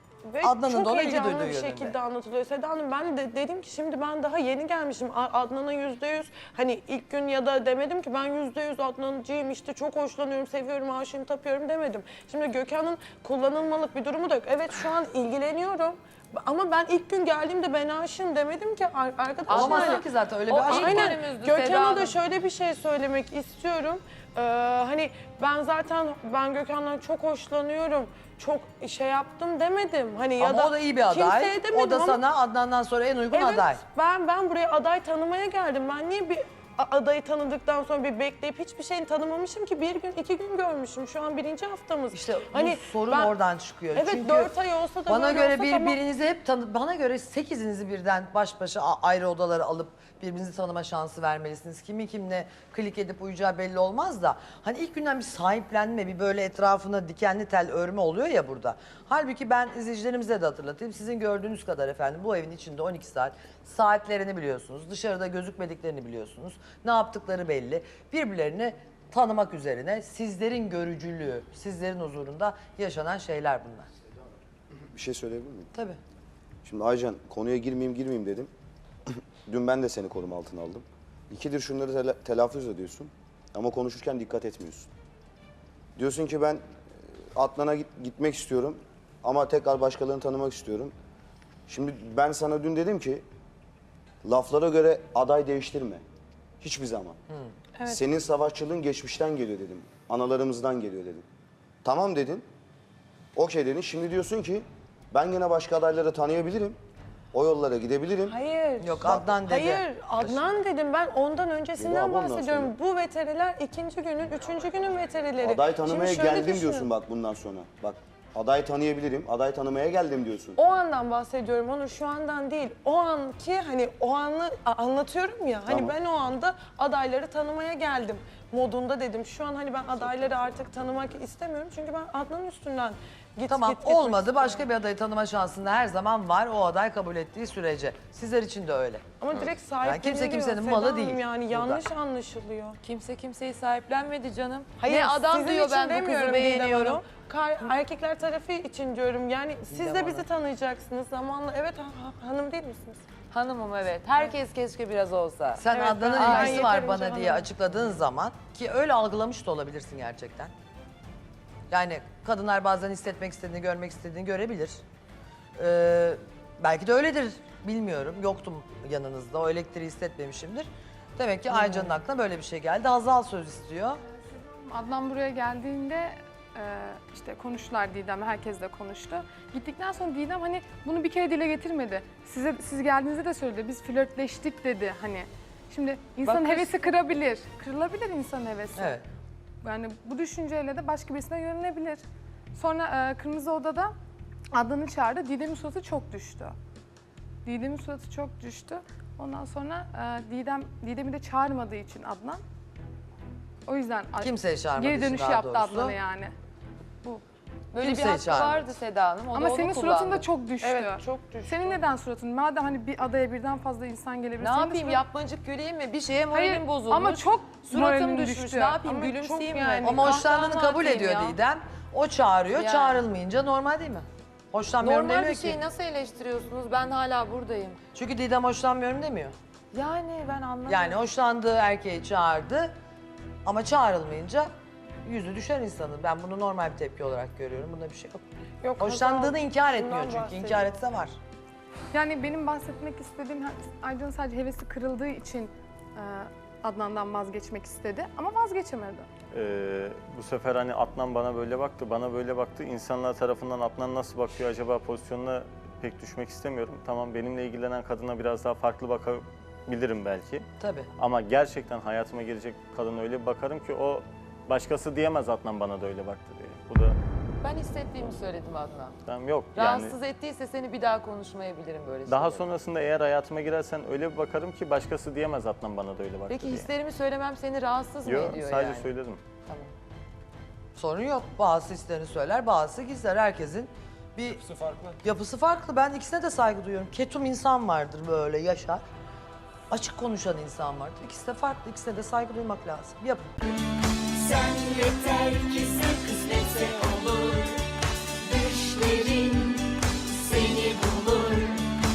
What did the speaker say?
Ve Adnan'ın çok da ona ilgi heyecanlı duyduğu bir yönünde. şekilde anlatılıyor. Seda Hanım ben de dedim ki şimdi ben daha yeni gelmişim. A- Adnan'a yüzde yüz hani ilk gün ya da demedim ki ben yüzde yüz Adnan'cıyım işte çok hoşlanıyorum, seviyorum, aşığım, tapıyorum demedim. Şimdi Gökhan'ın kullanılmalık bir durumu da yok. Evet şu an ilgileniyorum. Ama ben ilk gün geldiğimde ben aşığım demedim ki ar- arkadaşlar. Olamazsın ki zaten öyle bir O aşk. ilk Aynen. günümüzdü Seda Gökhan'a Hanım. da şöyle bir şey söylemek istiyorum. Ee, hani ben zaten ben Gökhan'dan çok hoşlanıyorum. Çok şey yaptım demedim. Hani ya Ama da o da iyi bir aday. Kimseye demedim O da ama- sana Adnan'dan sonra en uygun Evet, aday. ben ben buraya aday tanımaya geldim. Ben niye bir a- adayı tanıdıktan sonra bir bekleyip hiçbir şeyini tanımamışım ki bir gün iki gün görmüşüm. Şu an birinci haftamız. İşte hani sorun ben- oradan çıkıyor. Evet Çünkü dört ay olsa da Bana böyle göre olsa tamam. birbirinizi hep tanı bana göre sekizinizi birden baş başa a- ayrı odalara alıp birbirinizi tanıma şansı vermelisiniz. Kimi kimle klik edip uyuyacağı belli olmaz da hani ilk günden bir sahiplenme, bir böyle etrafına dikenli tel örme oluyor ya burada. Halbuki ben izleyicilerimize de hatırlatayım. Sizin gördüğünüz kadar efendim bu evin içinde 12 saat saatlerini biliyorsunuz. Dışarıda gözükmediklerini biliyorsunuz. Ne yaptıkları belli. Birbirlerini tanımak üzerine sizlerin görücülüğü, sizlerin huzurunda yaşanan şeyler bunlar. Bir şey söyleyebilir miyim? Tabii. Şimdi Aycan konuya girmeyeyim girmeyeyim dedim. Dün ben de seni koruma altına aldım. İkidir şunları tela- telaffuz ediyorsun ama konuşurken dikkat etmiyorsun. Diyorsun ki ben e, Adnan'a git- gitmek istiyorum ama tekrar başkalarını tanımak istiyorum. Şimdi ben sana dün dedim ki laflara göre aday değiştirme. Hiçbir zaman. Senin savaşçılığın geçmişten geliyor dedim. Analarımızdan geliyor dedim. Tamam dedin. Okey dedin. Şimdi diyorsun ki ben gene başka adayları tanıyabilirim. O yollara gidebilirim. Hayır. Yok Adnan dedi. Hayır Adnan dedim ben ondan Yok, öncesinden ondan bahsediyorum. sonra. Bu veteriler ikinci günün, üçüncü günün veterileri. Aday Şimdi tanımaya şöyle geldim düşünün. diyorsun bak bundan sonra. Bak aday tanıyabilirim. Aday tanımaya geldim diyorsun. O andan bahsediyorum onu şu andan değil. O anki hani o anı a- anlatıyorum ya. Hani Tamam. ben o anda adayları tanımaya geldim modunda dedim. Şu an hani ben adayları artık tanımak istemiyorum. Çünkü ben Adnan üstünden git Tamam git gitmek olmadı. istiyorum. Başka bir adayı tanıma şansında her zaman var. O aday kabul ettiği sürece. Sizler için de öyle. Ama direkt sahip Yani kimse kimsenin Seda malı değil Yani burada. yanlış anlaşılıyor. Kimse kimseyi sahiplenmedi canım. Hayır, ne adam sizin diyor için ben bu demiyorum kızı Didem beğeniyorum. Hanım. Kar- erkekler tarafı için diyorum. Yani siz de bizi tanıyacaksınız zamanla. Evet ha- ha- hanım değil misiniz? Hanımım evet. Herkes keşke biraz olsa. Sen Evet, Adnan'ın ben- ilgisi var yeterince bana diye hanım. açıkladığın zaman ki öyle algılamış da olabilirsin gerçekten. Yani kadınlar bazen hissetmek istediğini, görmek istediğini görebilir. Ee, belki de öyledir. Bilmiyorum. Yoktum yanınızda. O elektriği hissetmemişimdir. Demek ki Aycan'ın aklına böyle bir şey geldi. Hazal söz istiyor. Adnan buraya geldiğinde işte konuştular Didem, herkes de konuştu. Gittikten sonra Didem hani bunu bir kere dile getirmedi. Size siz geldiğinizde de söyledi. Biz flörtleştik dedi hani. Şimdi insanın Bakış- hevesi kırabilir. Kırılabilir insanın hevesi. Evet. Yani bu düşünceyle de başka birisine yönelebilir. Sonra e, Kırmızı Oda'da Adnan'ı çağırdı. Didem'in suratı çok düştü. Didem'in suratı çok düştü. Ondan sonra e, Didem Didem'i de çağırmadığı için Adnan. O yüzden Kimseye geri için dönüş daha yaptı doğrusu. Adnan'a yani. Böyle Kimseyi bir hakkı çağırmadı. vardı Seda Hanım. O da Ama onu senin suratın da çok düştü. Evet çok düştü. Senin neden suratın? Madem hani bir adaya birden fazla insan gelebilir. Ne senin de yapayım suratın- yapmacık güleyim mi? Bir şeye moralim Hayır, bozulmuş. ama çok Suratım düşmüş. düştü. Ne yapayım Ama gülümseyeyim mi? yani- Ama hoşlandığını kabul ediyor ya. Didem. O çağırıyor. Yani. Çağrılmayınca normal değil mi? Hoşlanmıyorum Normal demiyor bir şeyi nasıl eleştiriyorsunuz? Ben hala buradayım. Çünkü Didem hoşlanmıyorum demiyor. Yani ben anlamadım. Yani hoşlandığı erkeği çağırdı ama çağrılmayınca yüzü düşer insanın. Ben bunu normal bir tepki olarak görüyorum. Bunda bir şey yok. Yok, Hoşlandığını inkar etmiyor çünkü. bahsediyorum. İnkar etse var. Yani benim bahsetmek istediğim Aycan'ın sadece hevesi kırıldığı için e, Adnan'dan vazgeçmek istedi ama vazgeçemedi. Ee, bu sefer hani Adnan bana böyle baktı, bana böyle baktı. İnsanlar tarafından Adnan nasıl bakıyor acaba pozisyonuna pek düşmek istemiyorum. Tamam benimle ilgilenen kadına biraz daha farklı bakabilirim belki. Tabii. Ama gerçekten hayatıma girecek kadına öyle bir bakarım ki o başkası diyemez Adnan bana da öyle baktı diye. Bu da Ben hissettiğimi söyledim Adnan. tamam yok yani. Rahatsız ettiyse seni bir daha konuşmayabilirim böyle Daha şeyleri. sonrasında eğer hayatıma girersen öyle bir bakarım ki başkası diyemez Adnan bana da öyle baktı Peki diye. hislerimi söylemem seni rahatsız mı Yok ediyor sadece yani? söyledim. Tamam. Sorun yok. Bazısı hislerini söyler, bazısı gizler. Herkesin bir yapısı farklı. Yapısı farklı. Ben ikisine de saygı duyuyorum. Ketum insan vardır böyle yaşar. Açık konuşan insan vardır. İkisi de farklı. İkisine de saygı duymak lazım. Yapın. Sen yeter ki sen kısmetse